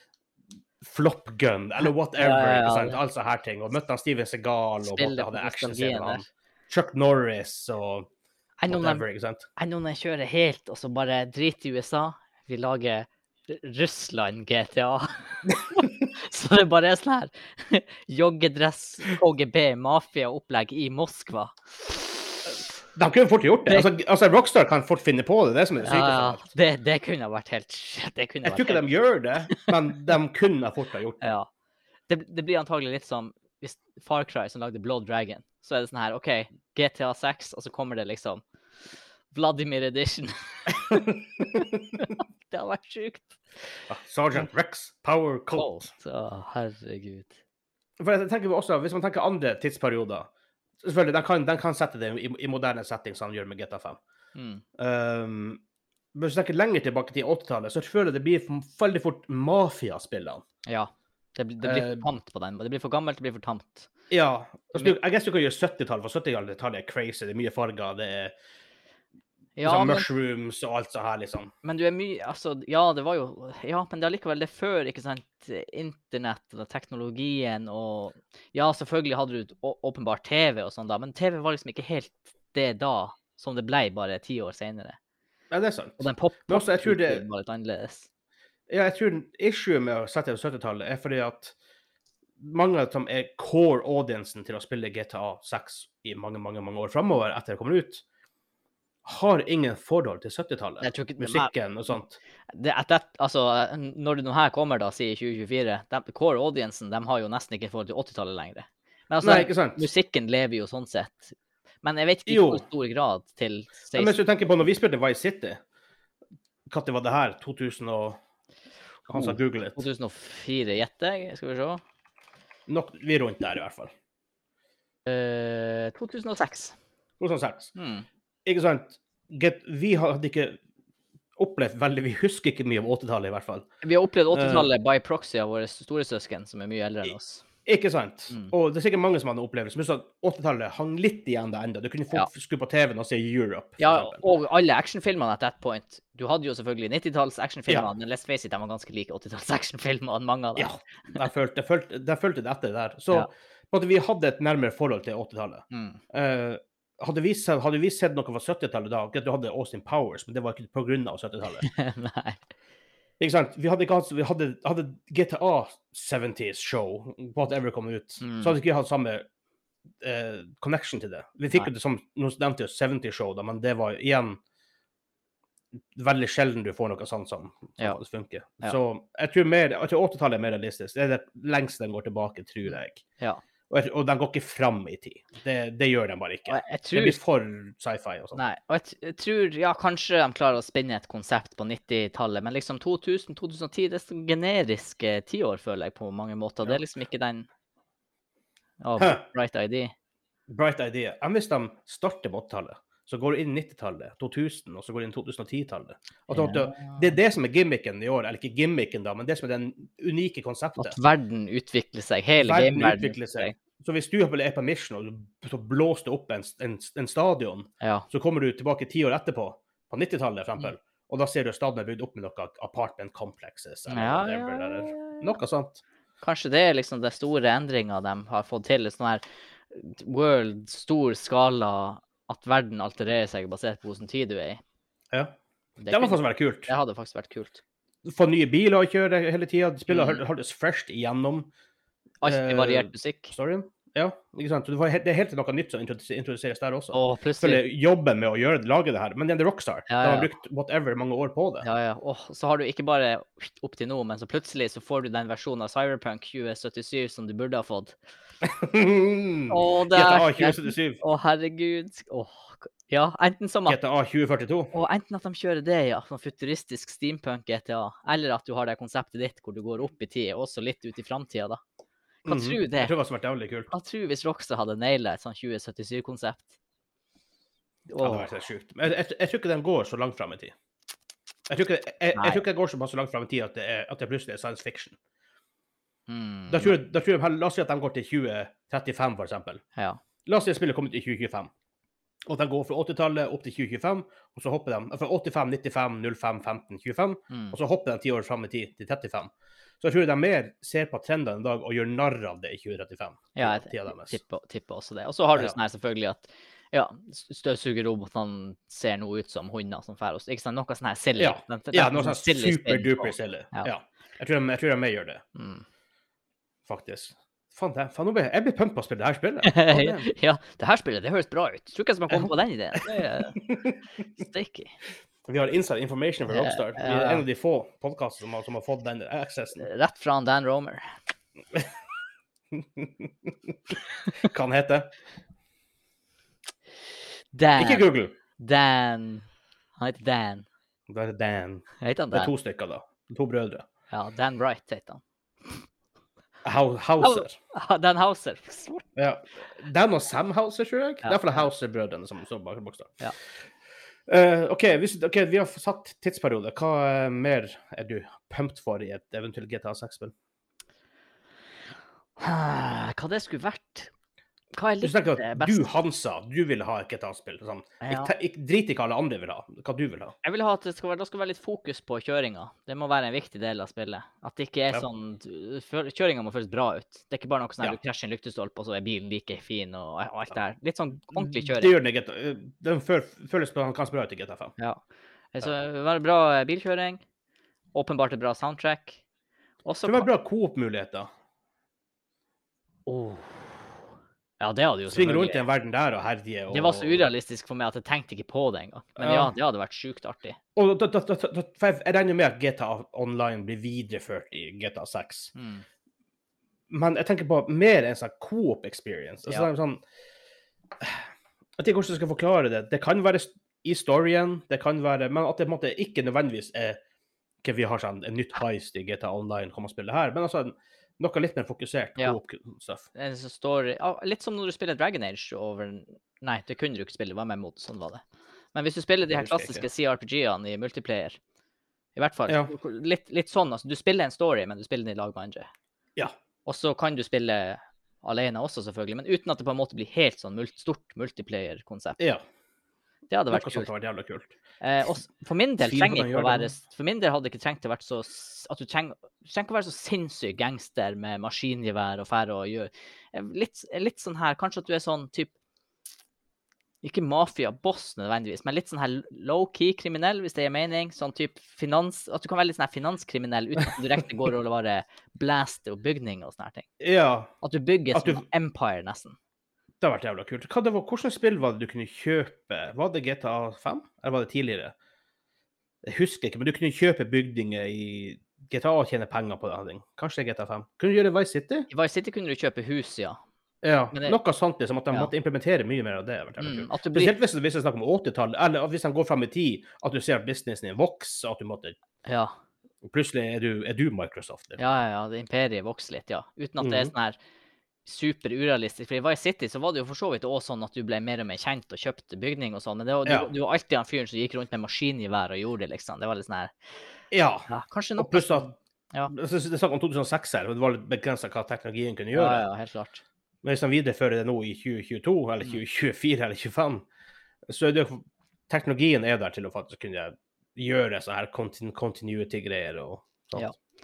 Flop Gun, eller whatever, Ja, ja, ja. ikke sant. Alt sånne her ting. Og møtte han Steven Segal, og måtte Spiller på ha nostalgien actionscenen med han. der. Chuck Norris og Enn om de- whatever, ikke sant. enn om de kjører helt, og så bare driter i USA. Vi lager R- Russland GTA. så det bare er sånn her. Joggedress, KGB, mafiaopplegg i Moskva. De kunne fort gjort det. Altså, altså Rockstar kan fort finne på det, det er som er det Ja, sykeste. ja, det, det kunne ha vært helt Det kunne Jeg ha tror vært ikke helt, de gjør det, men de kunne fort ha gjort det. ja. det, det blir antagelig litt som hvis Far Cry som lagde Blood Dragon. Så er det sånn her, OK, GTA 6, og så kommer det liksom Vladimir Edition. det har vært sjukt. Ah, Sergeant Rex Power Colt. Å, herregud. For jeg tenker også, Hvis man tenker andre tidsperioder Selvfølgelig, den kan, den kan sette det i, i moderne setting, som han gjør med GTA5. Mm. Um, men hvis du tenker lenger tilbake til 80-tallet, så føler jeg det blir for, veldig fort mafiaspillene. Ja. Det, blir- det blir Eh, for tamt på den. Det blir for gammelt, det blir for tamt. Ja. Altså, du, jeg guess du kan gjøre 70-tallet, for 70-tallet er crazy. Det er mye farger. Det er Ja, sånn men, mushrooms og alt sånt her, liksom. men du er mye Altså, ja, det var jo Ja, men det er allikevel det er før, ikke sant, internett og teknologien og Ja, selvfølgelig hadde du å- åpenbart TV og sånn da, men TV var liksom ikke helt det da som det blei bare ti år seinere. Ja, det er sant. Og den pop Men også, jeg tror det, var litt annerledes. ja, jeg tror issue med å sette det på 70-tallet er fordi at mange av dem er core audiencen til å spille GTA 6 i mange, mange mange år framover etter det kommer ut, har ingen forhold til 70-tallet. Jeg tror ikke, men- Musikken og sånt. det, at det, altså, n- når det nå her kommer, da, sier 2024 de, Core audiencen de har jo nesten ikke forhold til 80-tallet lenger. Men altså, Nei, ikke sant? musikken lever jo sånn sett. Men jeg vet ikke i Jo. hvor stor grad til Ja, Men 16. hvis du tenker på når vi spilte Vice City Når var det her? 2000 og Han sa Oh. google it. 2004, gjetter jeg. Skal vi se. Nok, vi er rundt der, i hvert fall. Eh, 2006. 2006. Hmm. Ikke sant? Get, vi hadde ikke opplevd veldig Vi husker ikke mye om 80-tallet, i hvert fall. Vi har Eh. opplevd 80-tallet by proxy av våre storesøsken, som er mye eldre enn oss. Ikke sant? Mm. Og det er sikkert mange som hadde opplevd det. 80-tallet hang litt igjen der ennå. Du kunne fort skru på TV-en og se Europe. for Ja, eksempel. og alle actionfilmene at that point. Du hadde jo selvfølgelig 90-talls actionfilmer, men let's face it, de var ganske like 80-talls actionfilmer, mange av dem. ja. Jeg følte, jeg følte, jeg følte det etter det der. Så Ja. på en måte, vi hadde et nærmere forhold til 80-tallet. Hmm. Eh, hadde, vi sett- hadde vi sett noe fra 70-tallet da, greit, du hadde Austin Powers, men det var ikke på grunn av 70-tallet. Nei. Ikke sant? Vi hadde, ikke hatt, vi hadde, hadde GTA 70s show, whatever kom ut, Mm. så hadde ikke vi hatt samme eh, connection til det. Vi Nei. fikk jo det som noen nevnte, 70 show, da, men det var jo igjen veldig sjelden du får noe sånt som, som Ja. faktisk funker. Ja. Så jeg tror, mer- jeg tror 80-tallet er mer realistisk. Det er det lengste den går tilbake, tror jeg. Ja. Og, jeg, og den går ikke fram i tid. Det, det gjør den bare Og ikke. jeg, jeg Det tror blir for sci-fi og sånn. Nei, og jeg, t- jeg tror ja, kanskje de klarer å spinne et konsept på 90-tallet, men liksom 2000-2010 det er så generiske tiår, føler jeg, på mange måter. Det Ja. er liksom ikke den Å, Hæ. Bright ID. Bright idea. Enn hvis de starter på 80-tallet, så går du inn 90-tallet, 2000, og så går du inn 2010-tallet. At du- Ja. Det er det som er gimmicken i år, eller ikke gimmicken, da, men det som er den unike konseptet. At verden utvikler seg, hele Verden gameverden utvikler seg. Så hvis du er på mission og du- så blåser du opp en, en, en stadion, Ja. så kommer du tilbake ti år etterpå, på 90-tallet for Mm. eksempel, og da ser du at stadion er bygd opp med noe apartment complexes Ja, eller ja, ja, whatever, ja, eller ja. noe sånt. Kanskje det er liksom den store endringa de har fått til. Sånn her world, stor skala, at verden altererer seg basert på hvilken tid du er i. Ja. Det, Det må kunne- faktisk være kult. det hadde faktisk vært kult. Få nye biler å kjøre hele tida, spille Mm. mm. holdes fresht igjennom. Eh, Alltid variert musikk. storyen. Ja, ikke sant? Så Det var helt- det er helt noe nytt som introduse- introduseres der også. Og plutselig Selvfølgelig jobben med å gjøre, lage det her, men det er Rockstar. Ja, De har ja. brukt whatever mange år på det. Ja, ja. Åh, så har du ikke bare opp til nå, men så plutselig så får du den versjonen av Cyberpunk 2077 som du burde ha fått. Hmm. Å, det GTA er så- 2077. Å, herregud. Åh, k- ja, enten som at GTA 2042. og enten at de kjører det, ja, sånn futuristisk steampunk GTA, eller at du har det konseptet ditt hvor du går opp i tid, også litt ut i framtida, da. Hva Mhm. tror du Jeg det? tror det hadde vært jævlig kult. Hva tror du hvis Rockstar hadde naila et sånn 2077-konsept? Det hadde vært helt sjukt. Men jeg, jeg, jeg tror ikke den går så langt fram i tid. Jeg tror ikke, jeg, jeg, Nei. jeg tror ikke den går såpass langt fram i tid at det, er, at det plutselig er science fiction. Da Mm, tror jeg, da tror jeg, la oss si at de går til 2035, for eksempel. ja. La oss si at spillet kommer ut i 2025. Og at de går fra 80-tallet opp til 2025, og så hopper de eh, fra 85, 95, 05, 15, 25, Mm. og så hopper de ti år fram i tid til 35. Så jeg tror de mer ser på trendene i dag og gjør narr av det i 2035. Ja, jeg tida deres. tipper, tipper også det. Og så har du Ja. sånn her selvfølgelig at ja, s- støvsugerrobotene ser nå ut som hunder som fær oss. Ikke sant? Noe sånn her silly. Ja. Den- den- Ja, den- noe den sånn silly spin superduper på- silly. Ja. Ja. Jeg tror de, jeg tror de mer gjør det, Mm. faktisk. Faen, det, faen nå ble jeg, jeg blir pumpa av å spille det her spillet. Faen, det- ja, det her spillet, det høres bra ut. Tror ikke jeg som har kommet på den ideen. Det er Sticky. Vi har inside information fra Ja, Rockstar. Vi ja. er en av de få podkastene som, har- som har fått den accessen. Rett fra han Dan Romer. Hva han heter Dan, Ikke Google. Dan. Han heter Dan. Det er Dan. Heter han Det er Dan? to stykker, da. To brødre. Ja, Dan Wright heter han. Hau- Hauser. Ah, Dan Hauser. Svart. Ja. Dan og Sam Hauser, tror jeg. Ja. Derfor er Hauser-brødrene som står bak bokstav. Ja. Eh, OK, hvis, ok, vi har satt tidsperiode. Hva eh, mer er du pumped for i et eventuelt GTA 6-spill? Ah, Hva det skulle vært? Hva Du jeg likte tenker at eh, best? du, Hansa, du ville ha et GTA-spill. Sånn. Ja. Ikke te- ikke- Drit i hva alle andre vil ha, hva du vil ha. Jeg vil ha at det skal være, det skal være litt fokus på kjøringa. Det må være en viktig del av spillet. At det ikke er Ja. sånn Kjøringa må føles bra ut. Det er ikke bare noe sånn at Ja. du krasjer i en lyktestolpe, og så er bilen like fin og, og alt det her. Litt sånn Mm, ordentlig Det kjøring. gjør den i GTA. eh, Den føl- føles på, ganske bra ut i GTA 5. Ja. Så det vil være bra eh, bilkjøring. Åpenbart et bra soundtrack. Og så Det var bra coop-muligheter. Åh. Ja, det hadde jo Svinge rundt i selvfølgelig den verden der og herje. Og... Det var så urealistisk for meg at jeg tenkte ikke på det engang. Men ja, Ja. det hadde vært sjukt artig. Og da, da, da, da, da, for jeg jeg regner med at GTA Online blir videreført i GTA 6. Mm. Men jeg tenker på mer en sånn coop experience. Altså, Ja. det er sånn, jeg vet ikke hvordan jeg skal forklare det. Det kan være st- i storyen, det kan være, men at det på en måte ikke nødvendigvis er ikke vi har sånn en nytt heist i GTA Online, kom og spill det her, men altså en- noe litt mer fokusert Ja. coop-stuff. En som står ja, Litt som når du spiller Dragon Age over Nei, det kunne du ikke spille, det var med mod, sånn var det. Men hvis du spiller de Det her husker jeg ikke. klassiske CRPG-ene i multiplayer, i hvert fall Ja. litt, litt sånn, altså. Du spiller en story, men du spiller den i lag med andre. Ja. Og så kan du spille alene også, selvfølgelig, men uten at det på en måte blir helt sånn mult, stort multiplayer-konsept. Ja, Det hadde noe vært sånt kult. har vært jævla kult. Eh, og s- for min del Fy, trenger hvordan ikke å gjør du være For min del hadde det ikke trengt å være så s- At du trenger, du trenger ikke å være så sinnssyk gangster med maskingevær og fære og gjøre Eh, litt, litt sånn her Kanskje at du er sånn type Ikke mafia-boss nødvendigvis, men litt sånn her low-key kriminell, hvis det gir mening. Sånn type finans At du kan være litt sånn her finanskriminell uten at du direkte går og bare blaster og bygninger og sånne her ting. Ja, At du bygger At et du- sånt empire, nesten. det har vært jævla kult. Hva det var, hvordan spill var det du kunne kjøpe? Var det GTA 5, eller var det tidligere? Jeg husker ikke, men du kunne kjøpe bygninger i GTA og tjene penger på det. Henning. Kanskje det er GTA 5. Kunne du gjøre Vice City? I Vice City kunne du kjøpe hus, ja. Ja, Men det- noe sånt liksom, at de Ja. måtte implementere mye mer av det. har vært jævla Mm, kult. at du blir Spesielt hvis hvis det er snakk om 80-tallet, eller at hvis de går fram i tid, at du ser at businessen din vokser, at du måtte Ja. Plutselig er du, er du Microsoft. Liksom. Ja, ja, ja, det imperiet vokser litt, ja. Uten at det er Mhm. sånn her super urealistisk. For i Vice City så var det jo for så vidt òg sånn at du ble mer og mer kjent og kjøpte bygning og sånn. Men det var, Ja. du, du var alltid han fyren som gikk rundt med maskingevær og gjorde det, liksom. Det var litt sånn her Ja. ja, Kanskje Og noe pluss at Ja. Det er snakk om 2006 her, men det var litt begrensa hva teknologien kunne Ja, gjøre. ja, helt klart. Men hvis de viderefører det nå i 2022, eller Mm. 2024, eller 25, så er det jo Teknologien er der til å faktisk kunne gjøre sånne her contin- continuity-greier og sånt. Ja.